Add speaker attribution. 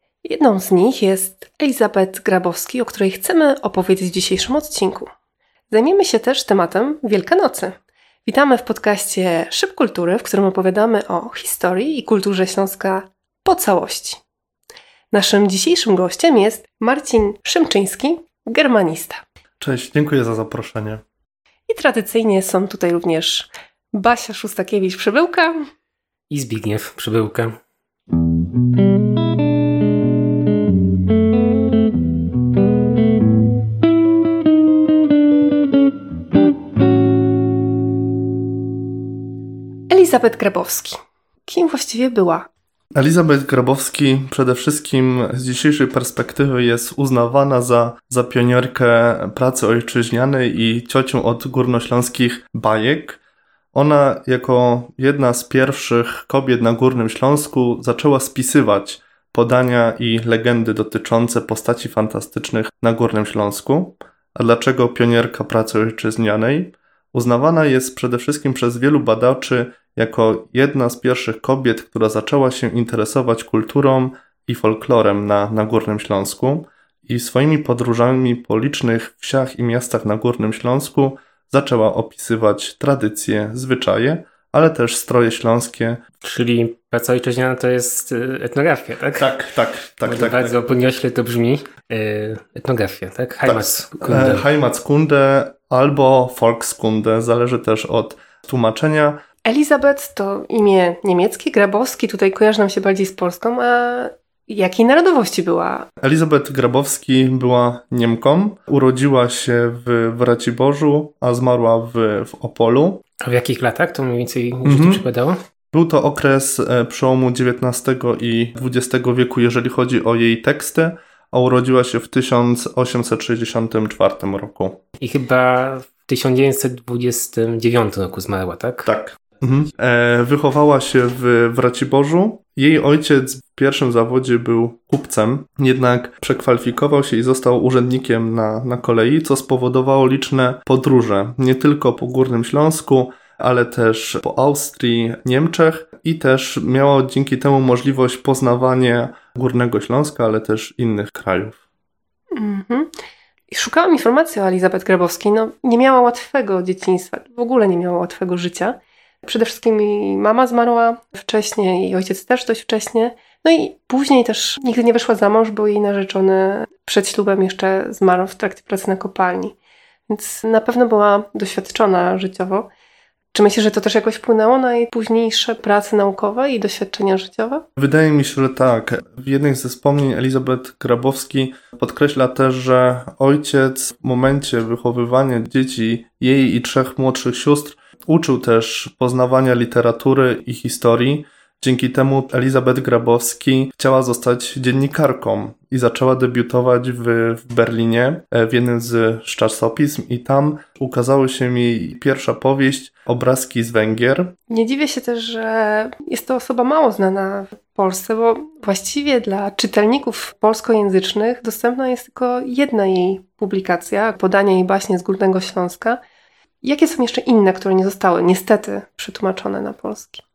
Speaker 1: Jedną z nich jest Elizabeth Grabowski, o której chcemy opowiedzieć w dzisiejszym odcinku. Zajmiemy się też tematem Wielkanocy. Witamy w podcaście Szyb Kultury, w którym opowiadamy o historii i kulturze Śląska po całości. Naszym dzisiejszym gościem jest Marcin Szymczyński, germanista.
Speaker 2: Cześć, dziękuję za zaproszenie.
Speaker 1: I tradycyjnie są tutaj również Basia Szustakiewicz-Przybyłka
Speaker 3: i Zbigniew Przybyłka.
Speaker 1: Elizabeth Grabowski. Kim właściwie była?
Speaker 2: Elizabeth Grabowski przede wszystkim z dzisiejszej perspektywy jest uznawana za, za pionierkę pracy ojczyźnianej i ciocią od górnośląskich bajek. Ona jako jedna z pierwszych kobiet na Górnym Śląsku zaczęła spisywać podania i legendy dotyczące postaci fantastycznych na Górnym Śląsku. A dlaczego pionierka pracy ojczyźnianej? Uznawana jest przede wszystkim przez wielu badaczy jako jedna z pierwszych kobiet, która zaczęła się interesować kulturą i folklorem na, na Górnym Śląsku i swoimi podróżami po licznych wsiach i miastach na Górnym Śląsku zaczęła opisywać tradycje, zwyczaje, ale też stroje śląskie.
Speaker 3: Czyli praca ojczyźniana to jest y, etnografia, tak?
Speaker 2: Tak, tak, tak. tak
Speaker 3: bardzo tak. podniośle to brzmi. Y, etnografia, tak?
Speaker 2: Heimatskunde. Tak. Heimatskunde albo Volkskunde, zależy też od tłumaczenia.
Speaker 1: Elizabeth to imię niemieckie, Grabowski tutaj kojarzy nam się bardziej z Polską, a Jakiej narodowości była?
Speaker 2: Elizabeth Grabowski była Niemką. Urodziła się w, w Raciborzu, a zmarła w, w Opolu.
Speaker 3: A w jakich latach to mniej więcej mm -hmm. przypadało?
Speaker 2: Był to okres e, przełomu XIX i XX wieku, jeżeli chodzi o jej teksty, a urodziła się w 1864 roku.
Speaker 3: I chyba w 1929 roku zmarła, tak?
Speaker 2: Tak. Mhm. E, wychowała się w, w Raciborzu. Jej ojciec w pierwszym zawodzie był kupcem, jednak przekwalifikował się i został urzędnikiem na, na kolei, co spowodowało liczne podróże, nie tylko po Górnym Śląsku, ale też po Austrii, Niemczech i też miała dzięki temu możliwość poznawania Górnego Śląska, ale też innych krajów.
Speaker 1: Mhm. Szukałam informacji o Elizabeth Grabowskiej. No, nie miała łatwego dzieciństwa, w ogóle nie miała łatwego życia. Przede wszystkim mama zmarła wcześniej, jej ojciec też dość wcześnie. No i później też nigdy nie wyszła za mąż, bo jej narzeczony przed ślubem jeszcze zmarł w trakcie pracy na kopalni. Więc na pewno była doświadczona życiowo. Czy myślisz, że to też jakoś wpłynęło na jej późniejsze prace naukowe i doświadczenia życiowe?
Speaker 2: Wydaje mi się, że tak. W jednym ze wspomnień Elizabeth Grabowski podkreśla też, że ojciec w momencie wychowywania dzieci, jej i trzech młodszych sióstr, Uczył też poznawania literatury i historii. Dzięki temu Elizabeth Grabowski chciała zostać dziennikarką i zaczęła debiutować w, w Berlinie e, w jednym z czasopism i tam ukazała się jej pierwsza powieść Obrazki z Węgier.
Speaker 1: Nie dziwię się też, że jest to osoba mało znana w Polsce, bo właściwie dla czytelników polskojęzycznych dostępna jest tylko jedna jej publikacja, podania jej baśnie z Górnego Śląska – Jakie są jeszcze inne, które nie zostały niestety przetłumaczone na polski?